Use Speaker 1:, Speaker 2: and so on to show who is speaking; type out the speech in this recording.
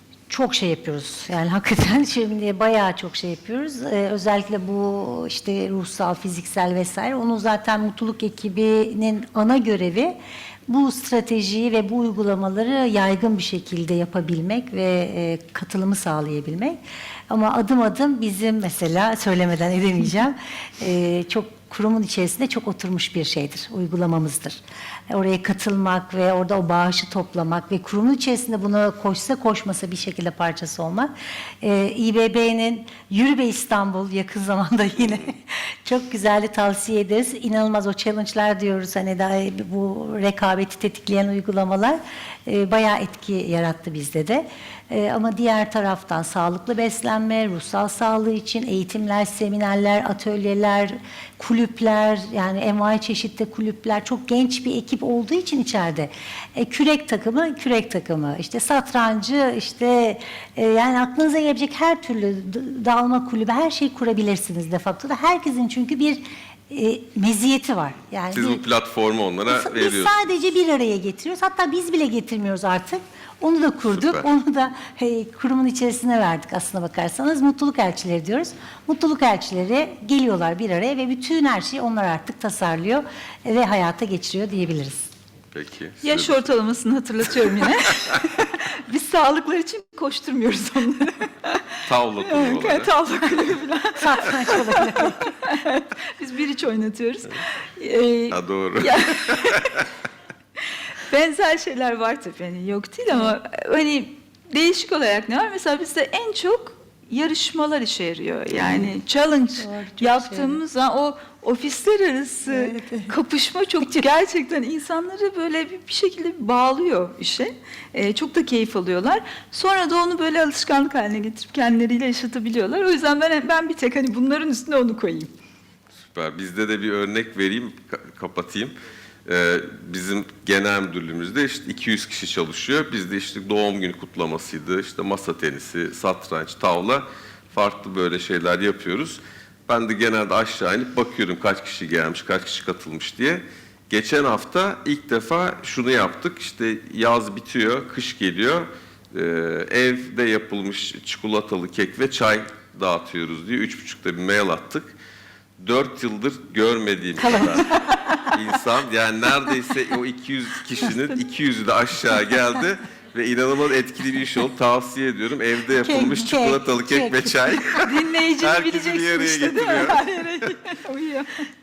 Speaker 1: Çok şey yapıyoruz. Yani hakikaten şimdi bayağı çok şey yapıyoruz. Ee, özellikle bu işte ruhsal, fiziksel vesaire. Onu zaten mutluluk ekibinin ana görevi bu stratejiyi ve bu uygulamaları yaygın bir şekilde yapabilmek ve e, katılımı sağlayabilmek. Ama adım adım bizim mesela söylemeden edemeyeceğim e, çok kurumun içerisinde çok oturmuş bir şeydir, uygulamamızdır. Oraya katılmak ve orada o bağışı toplamak ve kurumun içerisinde bunu koşsa koşmasa bir şekilde parçası olmak. Ee, İBB'nin Yürü Be İstanbul yakın zamanda yine çok güzel tavsiye ederiz. İnanılmaz o challenge'lar diyoruz hani daha bu rekabeti tetikleyen uygulamalar e, bayağı etki yarattı bizde de. E, ama diğer taraftan sağlıklı beslenme, ruhsal sağlığı için eğitimler, seminerler, atölyeler, kulüpler yani envai çeşitli kulüpler çok genç bir ekip olduğu için içeride e, kürek takımı kürek takımı işte satrancı işte e, yani aklınıza gelebilecek her türlü dalma kulübü her şeyi kurabilirsiniz de facto da herkesin çünkü bir e, meziyeti var. Yani
Speaker 2: Siz
Speaker 1: bir-
Speaker 2: bu platformu onlara
Speaker 1: biz
Speaker 2: veriyorsunuz.
Speaker 1: sadece bir araya getiriyoruz. Hatta biz bile getirmiyoruz artık. Onu da kurduk.
Speaker 2: Süper.
Speaker 1: Onu da hey, kurumun içerisine verdik aslına bakarsanız. Mutluluk elçileri diyoruz. Mutluluk elçileri geliyorlar bir araya ve bütün her şeyi onlar artık tasarlıyor ve hayata geçiriyor diyebiliriz.
Speaker 2: Peki.
Speaker 3: Yaş
Speaker 2: size-
Speaker 3: ortalamasını hatırlatıyorum yine. Biz sağlıklar için koşturmuyoruz onları.
Speaker 2: Tavla turnuvaları.
Speaker 3: Tavla kulübü falan.
Speaker 1: Satranç olabilir.
Speaker 3: Biz bir iç oynatıyoruz. Ee,
Speaker 2: Ha doğru.
Speaker 3: Ya- benzer şeyler var tabii hani yok değil ama hani değişik olarak ne var? Mesela bizde en çok yarışmalar işe yarıyor. Yani challenge
Speaker 1: Doğru, çok
Speaker 3: yaptığımız zaman o ofisler arası
Speaker 1: Evet, evet.
Speaker 3: kapışma çok gerçekten insanları böyle bir, bir şekilde bağlıyor işe. Ee, çok da keyif alıyorlar. Sonra da onu böyle alışkanlık haline getirip kendileriyle yaşatabiliyorlar. O yüzden ben ben bir tek hani bunların üstüne onu koyayım.
Speaker 2: Süper. Bizde de bir örnek vereyim, ka- kapatayım. Ee, bizim genel müdürlüğümüzde işte 200 kişi çalışıyor. Bizde işte doğum günü kutlamasıydı, işte masa tenisi, satranç, tavla farklı böyle şeyler yapıyoruz. Ben de genelde aşağı inip bakıyorum kaç kişi gelmiş, kaç kişi katılmış diye. Geçen hafta ilk defa şunu yaptık. İşte yaz bitiyor, kış geliyor. Ee, evde yapılmış çikolatalı kek ve çay dağıtıyoruz diye üç buçukta bir mail attık. Dört yıldır görmediğim kadar insan yani neredeyse o 200 kişinin 200'ü de aşağı geldi ve inanılmaz etkili bir iş oldu. Tavsiye ediyorum. Evde yapılmış
Speaker 1: kek,
Speaker 2: çikolatalı kek,
Speaker 1: kek.
Speaker 2: ve çay.
Speaker 3: Dinleyicini
Speaker 2: Herkesi bir araya
Speaker 3: işte
Speaker 2: getiriyor.
Speaker 3: Yere uyuyor.